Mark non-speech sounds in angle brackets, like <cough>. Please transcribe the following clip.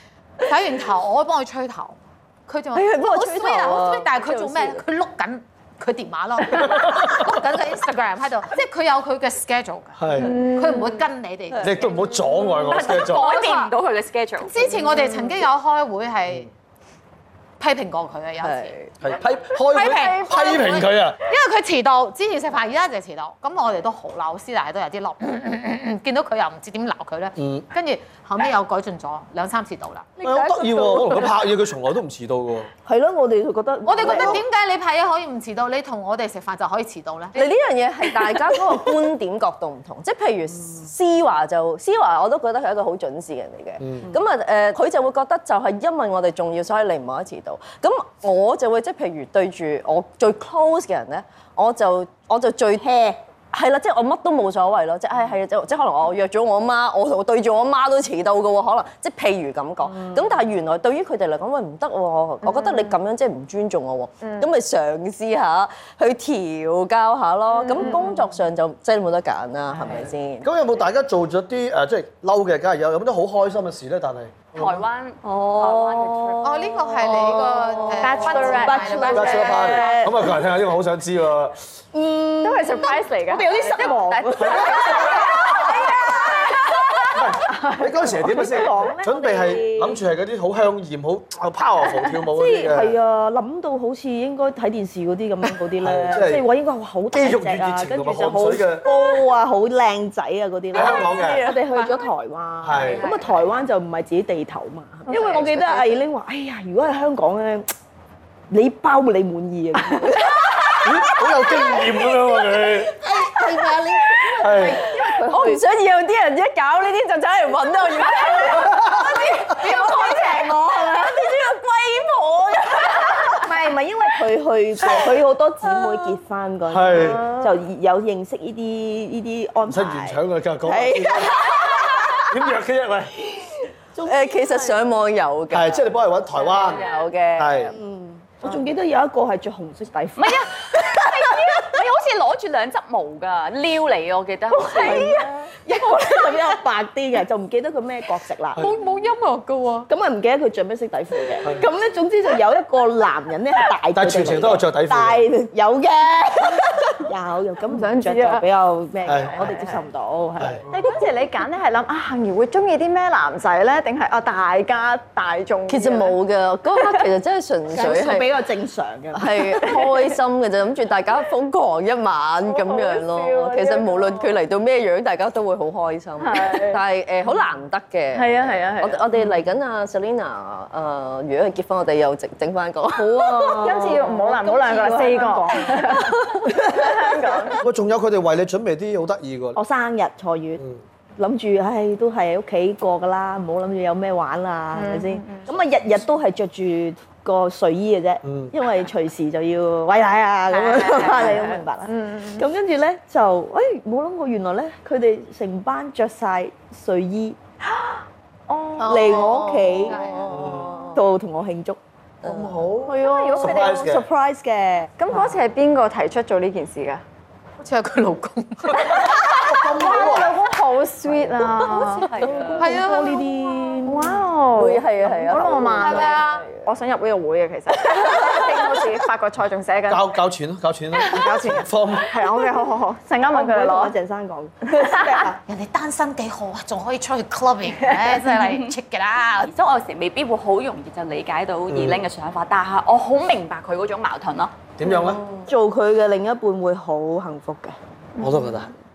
洗完頭我幫佢吹頭，佢仲話哎呀幫我好吹頭 sweet 啊，好啊 sweet，但係佢做咩？佢碌緊佢電話咯， <laughs> 碌緊佢 Instagram 喺度，即係佢有佢嘅 schedule 係，嗯嘅，佢唔會跟你哋。你都唔好阻礙我嘅做。 <laughs> 改變唔到佢嘅 schedule。之前我哋曾經有開會嗯係批評過佢嘅有一次。係批開會批評批評佢啊！因為佢遲到，之前食飯，而家就遲到，咁我哋都好嬲，師奶都有啲嬲，見到佢又唔知點鬧佢咧嗯，跟住後尾又改進咗兩三次到啦。喂好得意喎！我同佢拍嘢，佢從來都唔遲到嘅喎。係咯，我哋就覺得我哋覺得點解你拍嘢可以唔遲到，你同我哋食飯就可以遲到咧？你呢樣嘢係大家嗰個觀點角度唔同， <laughs> 即係譬如思華就思華，我都覺得佢係一個好準時嘅人嚟嘅。咁啊誒，佢就會覺得就係因為我哋重要，所以你唔可以遲到。咁我就會即係譬如對住我最 close 嘅人咧，我就我就最 hea。係啦，即係我乜都冇所謂咯，即係唉係啊即即係可能我約咗我媽，我我對住我媽都遲到嘅喎，可能即係譬如咁講，咁、但係原來對於佢哋嚟講，喂唔得喎，我覺得你咁樣即係唔尊重我喎，咁咪、嘗試下去調教下咯，咁、工作上就真係冇得揀啦，嗯係咪先？咁有冇大家做咗啲誒，即係嬲嘅，梗係有。有冇啲好開心嘅事咧？但係台灣哦，哦，呢個係你個 Bachelorette bachelor party，咁啊，佢嚟聽下，因為我好想知喎。都 <laughs> 係 surprise 嚟嘅。有啲失望。 Tôi 你嗰陣時係點啊先？準備係諗住係嗰啲好香豔、好 powerful 跳舞嗰即係啲 <laughs> 係嘅，啊，諗到好似應該睇電視嗰啲咁 <laughs> 樣嗰啲咧係，即係即係話應該話好大肌肉隻與熱啊，情跟同住埋就汗好水嘅高啊，好靚仔啊嗰啲咧。喺香港嘅我哋去咗台灣，係咁啊台灣就唔係自己地頭嘛，因為我記得阿 Elaine 話：哎呀，如果喺香港咧，你包你滿意啊！ <laughs> 咦好有經驗咁樣喎佢。係咪啊？你係我唔想要啲人一搞呢啲就走嚟揾我，而家點開平我係咪？啲呢個龜婆嘅。唔係唔係，因為佢去過，佢好多姊妹結婚嗰陣，係就有認識呢啲呢啲安唔使原排。腸啦，繼續講。係 <laughs> 點約嘅啫喂？誒， <laughs> 其實上網有㗎，係即係你幫佢揾台灣。有嘅。係我仲記得有一個係着紅色底褲。係啊，你好似攞住兩執毛㗎，撩你我記得。係啊，一個咧就比較白啲嘅，就唔記得佢咩國籍啦。冇冇音樂嘅喎。咁啊唔記得佢着咩色底褲嘅。咁咧總之就有一個男人咧係大隻嘅，但係全程都有着底褲嘅大有 <laughs> 嘅，有有咁唔想着啊就比較咩嘅係，我哋接受唔到係係。。你嗰陣時你揀咧係諗啊，行完會中意啲咩男仔咧，定係啊大家大眾？其實冇㗎，嗰刻其實真係純粹咁係比。較正常嘅。係開心嘅啫，諗住大家瘋狂一晚咁樣咯。啊其實無論佢嚟到咩樣，大家都會好開心。但係誒好難得嘅。係啊係啊我係啊。我哋嚟緊啊，Selina 呃誒，如果佢結婚，我哋又整整翻個。好啊今次要唔好啦，唔好兩個啦，四 <laughs> 個。喂，仲有佢哋為你準備啲好得意嘅喎我。生日坐月，諗住唉都係喺屋企過㗎啦，唔好諗住有咩玩啦，係咪先？咁啊日日都係着住個睡衣嘅啫，因為隨時就要餵奶啊咁樣， <laughs> 你都明白啦。咁跟住咧就誒冇諗過，原來咧佢哋成班着晒睡衣嚟我屋企度同我慶祝係啊，如果佢哋，surprise 嘅。 ，surprise 嘅。咁嗰次係邊個提出做呢件事㗎？好似係佢老公。哇，老公好 sweet 啊！係啊，呢啲哇哦，會係啊係啊好浪漫係咪？啊？我想入呢個會嘅 <laughs> 其實，聽好似法國菜仲寫緊，搞搞錢咯，搞錢咯，搞錢放係啊，OK，好好好，陣間問佢哋同阿攞。鄭生講。人哋單身幾好啊，仲可以出去 clubbing 咧， <laughs> 真係嚟 check 㗎啦。所以我有時未必會好容易就理解到二 l 嘅想法，但係我好明白佢嗰種矛盾咯。點樣咧？ <laughs> 做佢嘅另一半會好幸福嘅。我都覺得。